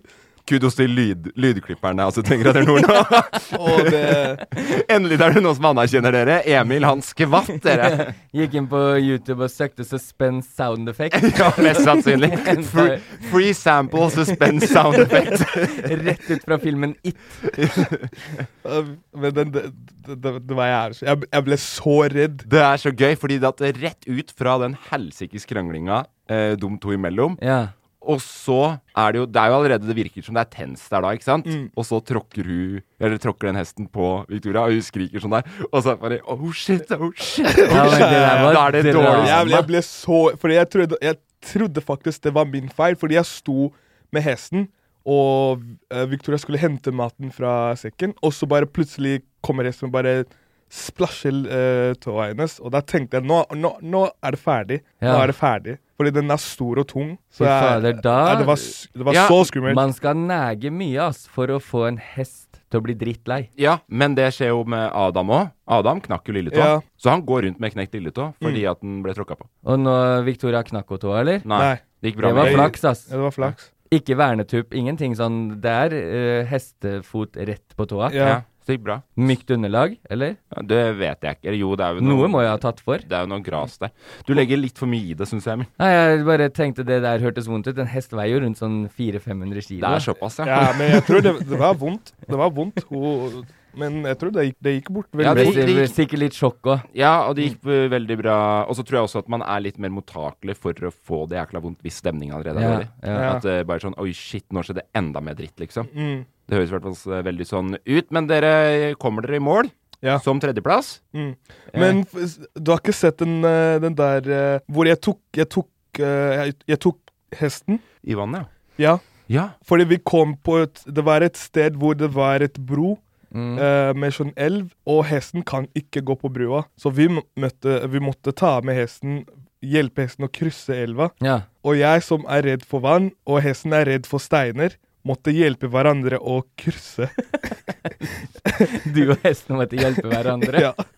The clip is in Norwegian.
Kudos til lyd, lydklipperne, altså, tenker jeg det er noen nå. Og det Endelig er det noen som anerkjenner dere. Emil, han skvatt, dere. Gikk inn på YouTube og søkte 'suspense sound effect'. Ja, mest sannsynlig. Free, free sample suspense sound effect. Rett ut fra filmen 'It'. eh, Men den, det, det, det, det var jeg, jeg Jeg ble så redd. Det er så gøy, fordi det at rett ut fra den helsikes kranglinga eh, de to imellom, Ja. og så er det jo Det er jo allerede det virker som det er tenst der da, ikke sant? Mm. Og så tråkker hun Eller tråkker den hesten på Victoria, og hun skriker sånn der, og så er det bare Oh shit, oh shit. Ja, men det der var Da er det dårlig. drama. Jeg, ble- jeg ble så Fordi jeg trodde, jeg trodde faktisk det var min feil, fordi jeg sto med hesten, og eh, Victoria skulle hente maten fra sekken, og så bare plutselig kommer hesten og bare splasjer eh, tåa hennes, og da tenkte jeg nå, nå, nå er det ferdig. Nå Ja. er det ferdig. Fordi den er stor og tung. Fy Så jeg, fader, da- ja, det var, s- det var Ja, så skummelt. Man skal nege mye ass, for å få en hest til å bli drittlei. Ja, men det skjer jo med Adam òg. Adam knakk jo lilletå. Ja. Så han går rundt med knekt lilletå fordi at den ble tråkka på. Og nå Victoria knakk henne tåa, eller? Nei. Nei. Det gikk bra Det var med Nei. flaks, ass. Ja, det var flaks. Ikke vernetupp, ingenting sånn. Det er eh, hestefot rett på tåa. Ja. Ja, så det gikk bra. Mykt underlag, eller? Ja, Det vet jeg ikke. Eller jo, det er jo Noe må jeg ha tatt for. Det er jo noe gras der. Du legger litt for mye i det, syns jeg. Emil. Nei, jeg bare tenkte det der hørtes vondt ut. En hest veier jo rundt sånn 400-500 kilo. Det er såpass, ja. Ja, men jeg tror det, det var vondt. Det var vondt. Hun, men jeg tror det gikk, det gikk bort veldig Ja, Det det fort. gikk- blir Sikkert litt sjokk òg. Ja, og Mm. det gikk eh, veldig bra. Og så tror jeg også at man er litt mer mottakelig for å få det jækla vondt hvis stemninga allerede er Ja, dårlig. ja. At det bare er sånn Oi, shit, nå skjedde enda mer dritt, liksom. Mm. Det høres i hvert fall s- veldig sånn ut. Men dere kommer dere i mål? som tredjeplass. Mm. Men f- s- du har ikke sett den, eh, den der eh, hvor jeg tok, jeg, tok, eh, jeg, jeg tok hesten? I vannet, ja. Ja. Fordi vi kom på et Det var et sted hvor det var et bro. Mm. eh, med sånn elv, og hesten kan ikke gå på brua. Så vi, m- møtte, vi måtte ta med hesten, hjelpe hesten å krysse elva. Ja. Og jeg som er redd for vann, og hesten er redd for steiner, måtte hjelpe hverandre å krysse. Du og hesten måtte hjelpe hverandre. ja.